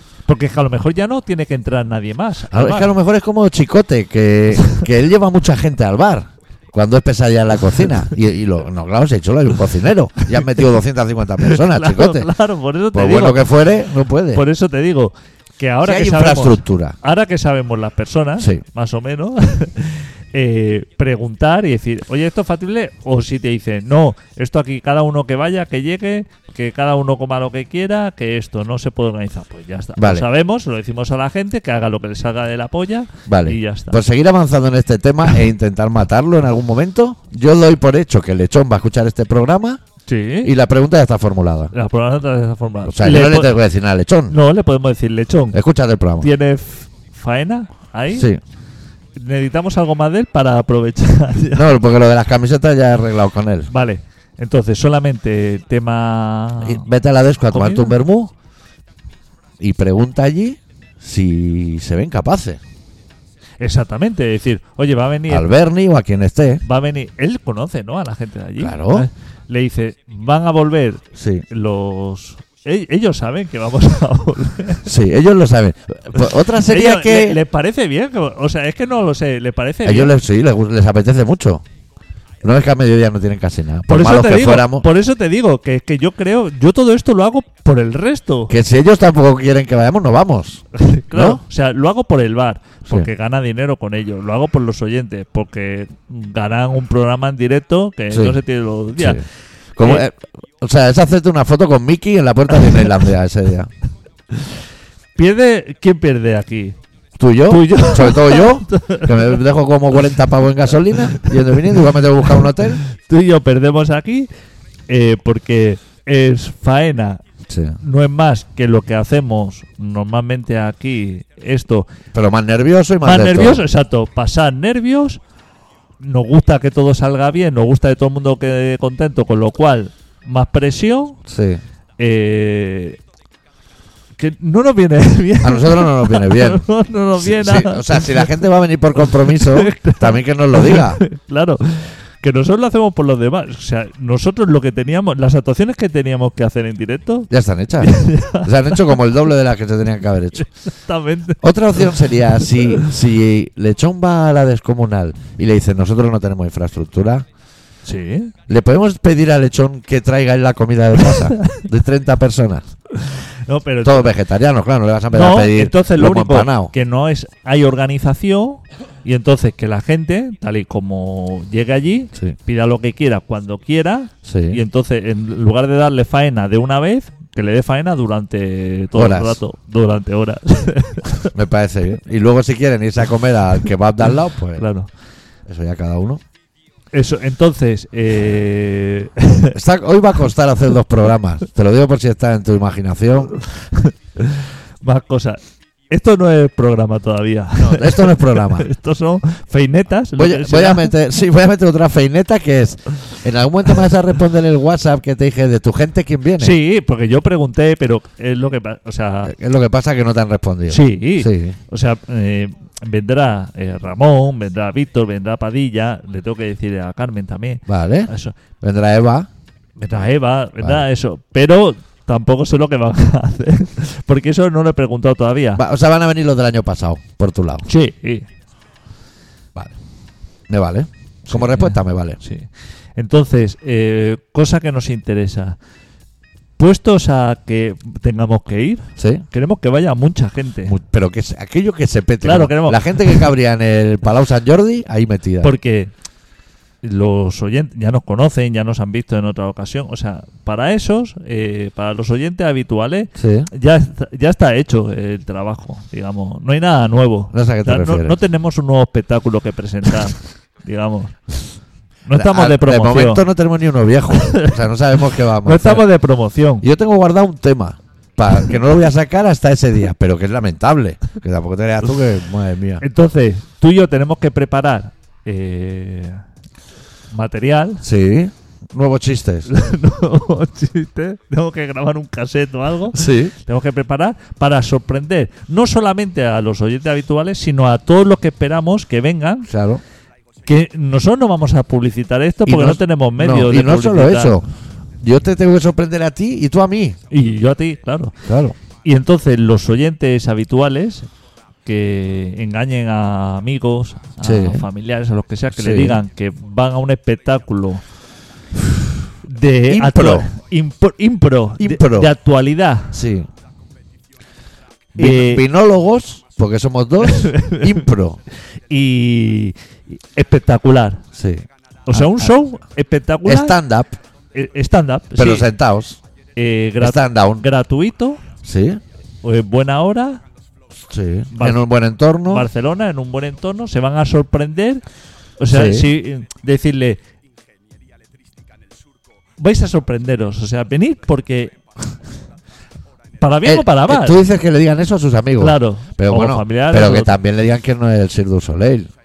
Porque es que a lo mejor ya no tiene que entrar nadie más. A lo- al es bar. que a lo mejor es como Chicote, que, que él lleva mucha gente al bar. Cuando es pesadilla en la cocina. Y, y lo, no, claro, se ha hecho lo de un cocinero. Y han metido 250 personas, Claro, Chicote. claro, por eso te Por digo. Pues bueno que fuere, no puede. Por eso te digo que ahora Si que hay sabemos- infraestructura. ahora que sabemos las personas, Sí. más o menos, eh, preguntar y decir, oye, ¿esto es factible? O si te dicen, no, esto aquí, cada uno que vaya, que llegue, que cada uno coma lo que quiera, que esto no se puede organizar. Pues ya está. Vale. Lo sabemos, lo decimos a la gente, que haga lo que le salga de la polla Vale. Pues, y ya está. Por seguir avanzando en este tema e intentar matarlo en algún momento, yo doy por hecho que Lechón va a escuchar este programa sí. y la pregunta ya está formulada. la probamos de esa forma. O sea, yo no le po- tengo que decir nada a Lechón. no, le podemos decir, lechón, Escucha el programa. ¿tienes faena ahí? Sí. necesitamos algo más de él para aprovechar. ya. No, porque lo de las camisetas ya he arreglado con él. Vale, entonces solamente tema... Y vete a la desco a tomarte ¿Comida? un vermú y pregunta allí si se ven capaces. Exactamente, es decir, oye, va a venir... Al Bernie o a quien esté. Va a venir, él conoce, ¿no? A la gente de allí. Claro. ¿Eh? Le dice, van a volver Sí, los... e- Ellos saben que vamos a volver. sí, ellos lo saben. Pues Otra sería Ellos- que... le- ¿Les parece bien? O sea, es que no lo sé, ¿les parece A bien? ellos les, sí, les, gu- les apetece mucho. No es que a mediodía no tienen casi nada. Por, Por eso, malos te que digo, fuéramos. por eso te digo que, que yo creo, yo todo esto lo hago por el resto. Que si ellos tampoco quieren que vayamos, no vamos. Claro, ¿No? o sea, lo hago por el bar, Sí. porque gana dinero con ello. Lo hago por los oyentes, porque ganan un programa en directo que Sí. no se tiene los días. Sí. Como, Eh, eh, o sea, es hacerte una foto con Mickey en la puerta de Disneylandia ese día. Pierde, ¿Quién pierde aquí? Tú y yo, Tú y yo. sobre todo yo, que me dejo como 40 pavos en gasolina, yendo y viniendo, igual me tengo que buscar un hotel. Tú y yo perdemos aquí eh, porque es faena. Sí. No es más que lo que hacemos normalmente aquí, esto, Pero más nervioso y más, Más de todo. nervioso, exacto. Pasar nervios. Nos gusta que todo salga bien, nos gusta que todo el mundo quede contento, con lo cual, más presión. Sí. eh, que no nos viene bien. A nosotros Ah, no nos viene bien. no, no nos Sí, viene sí, nada. o sea, si la gente va a venir por compromiso, también que nos lo diga. claro. Que nosotros lo hacemos por los demás. O sea, nosotros lo que teníamos, las actuaciones que teníamos que hacer en directo, Ya están hechas. Se han hecho como el doble de las que se tenían que haber hecho. exactamente. Otra opción sería si, si Lechón va a la descomunal y le dice nosotros no tenemos infraestructura, Sí. ¿le podemos pedir a Lechón que traiga él la comida de casa de 30 personas? No, pero Todos vegetarianos, claro, no le vas a empezar Pues no, a pedir entonces lo lomo único empanado. que no es hay organización y entonces que la gente tal y como llegue allí Sí, pida lo que quiera cuando quiera y sí. entonces en lugar de darle faena de una vez que le dé faena durante todo Horas. el rato durante horas me parece bien. Y luego si quieren irse a comer al kebab de al lado, pues claro eso ya cada uno. eso entonces eh, Está- hoy va a costar hacer dos programas, te lo digo por si está en tu imaginación. más cosas esto no es programa todavía Esto no es programa. estos son feinetas lo Voy, que a- se voy a llama. meter, sí, voy a meter otra feineta que es. En algún momento me vas a responder el WhatsApp que te dije de tu gente quién viene. Eh, sí porque yo pregunté pero es lo que pa- o sea Es lo que pasa que no te han respondido. sí Sí. O sea, eh, vendrá eh, Ramón, vendrá Víctor, vendrá Padilla, le tengo que decir a Carmen también, Vale. eso. Vendrá Eva. vendrá Eva, vendrá eso, pero tampoco sé lo que van a hacer, porque eso no lo he preguntado todavía. Va- o sea, van a venir los del año pasado, por tu lado. Sí, sí, Vale. Me vale. Como Sí. respuesta, me vale. sí. Entonces, eh, cosa que nos interesa, puestos a que tengamos que ir, Sí. queremos que vaya mucha gente. Mu- Pero que se- aquello que se pete. Claro, como- queremos- La gente que cabría en el Palau San Jordi, ahí metida. Porque los oyentes ya nos conocen, ya nos han visto en otra ocasión. O sea, para esos, eh, para los oyentes habituales, Sí. ya está, ya está hecho el trabajo, digamos. No hay nada nuevo. No sé a qué te O sea, refieres. no tenemos un nuevo espectáculo que presentar, digamos. No estamos Al- de promoción. momento no tenemos ni uno viejo. O sea, no sabemos qué vamos. no a hacer. estamos de promoción. Yo tengo guardado un tema pa- que no lo voy a sacar hasta ese día, pero que es lamentable. Que tampoco te creas tú que, madre mía. Entonces, tú y yo tenemos que preparar eh, material. Sí, nuevos chistes. no, chiste. Tengo que grabar un cassette o algo. Sí. Tenemos que preparar para sorprender no solamente a los oyentes habituales, sino a todos los que esperamos que vengan. Claro. Que nosotros no vamos a publicitar esto porque no, tenemos medios no, de Y no solo publicitar. eso. Yo te tengo que sorprender a ti y tú a mí. Y yo a ti, claro. Claro. Y entonces los oyentes habituales que engañen a amigos, a Sí. familiares, a los que sea, que le Sí. digan que van a un espectáculo de Impro. actua- impro, impro, de- Impro. De, actualidad. Sí. Vin- Eh, Vinólogos, porque somos dos. impro. y y espectacular. Sí. O Ah, sea, un show espectacular. Stand-up, eh, stand-up. pero sí. sentados. Eh, gra- Stand-down. gratuito, Sí. eh, buena hora, Sí. Bar- en un buen entorno. Barcelona, en un buen entorno, se van a sorprender. O sea, Sí. si, eh, decirle, vais a sorprenderos. O sea, venid porque... Para bien Eh, o para eh, mal. Tú dices que le digan eso a sus amigos. Claro. Pero O bueno, familiares, pero que o- también le digan que no es el Cirque du Soleil.